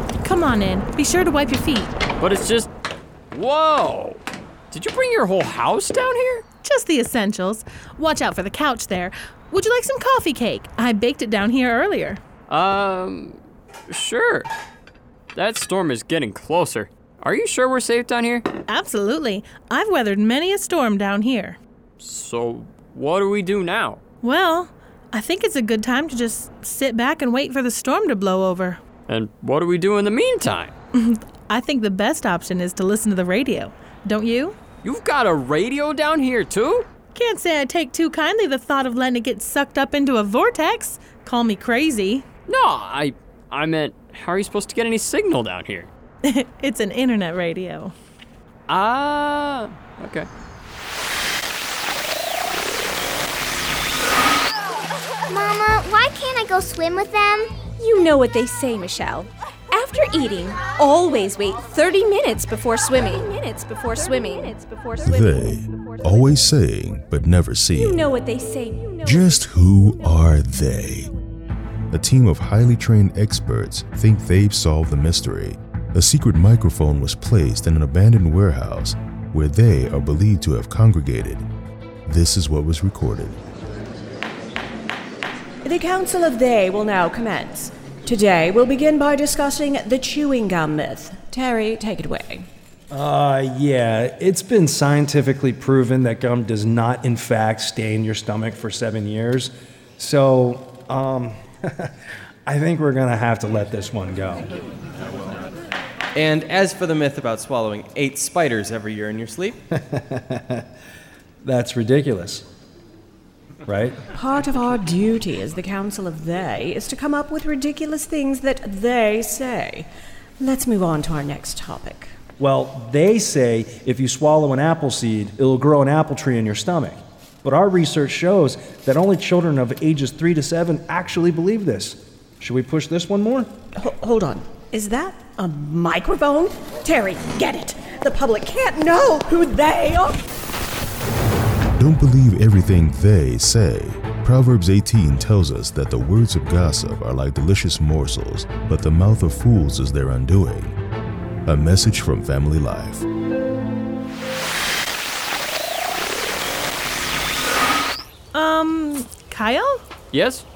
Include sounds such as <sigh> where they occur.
Come on in. Be sure to wipe your feet. But it's just. Whoa! Did you bring your whole house down here? Just the essentials. Watch out for the couch there. Would you like some coffee cake? I baked it down here earlier. Um, sure. That storm is getting closer. Are you sure we're safe down here? Absolutely. I've weathered many a storm down here. So, what do we do now? Well, I think it's a good time to just sit back and wait for the storm to blow over. And what do we do in the meantime? I think the best option is to listen to the radio. Don't you? You've got a radio down here, too? Can't say I take too kindly the thought of letting it get sucked up into a vortex. Call me crazy. <laughs> No, I. I meant, how are you supposed to get any signal down here? it's an internet radio. Ah, okay. Mama, why can't I go swim with them? You know what they say, Michelle. After eating, always wait 30 minutes before swimming. minutes before swimming. Minutes before They, always saying but never You seeing. know what they say. Just who are they? A team of highly trained experts think they've solved the mystery. A secret microphone was placed in an abandoned warehouse where they are believed to have congregated. This is what was recorded. The Council of They will now commence. Today, we'll begin by discussing the chewing gum myth. Terry, take it away. Uh, yeah, it's been scientifically proven that gum does not, in fact, stay in your stomach for seven years. So, um, <laughs> I think we're gonna have to let this one go. And as for the myth about swallowing eight spiders every year in your sleep, That's ridiculous, right? Part of our duty as the Council of They is to come up with ridiculous things that they say. Let's move on to our next topic. Well, they say if you swallow an apple seed, it'll grow an apple tree in your stomach. But our research shows that only children of ages three to seven actually believe this. Should we push this one more? Ho- hold on. Is that a microphone? Terry, get it! The public can't know who they are! Don't believe everything they say. Proverbs 18 tells us that the words of gossip are like delicious morsels, but the mouth of fools is their undoing. A message from Family Life. Um, Kyle? Yes?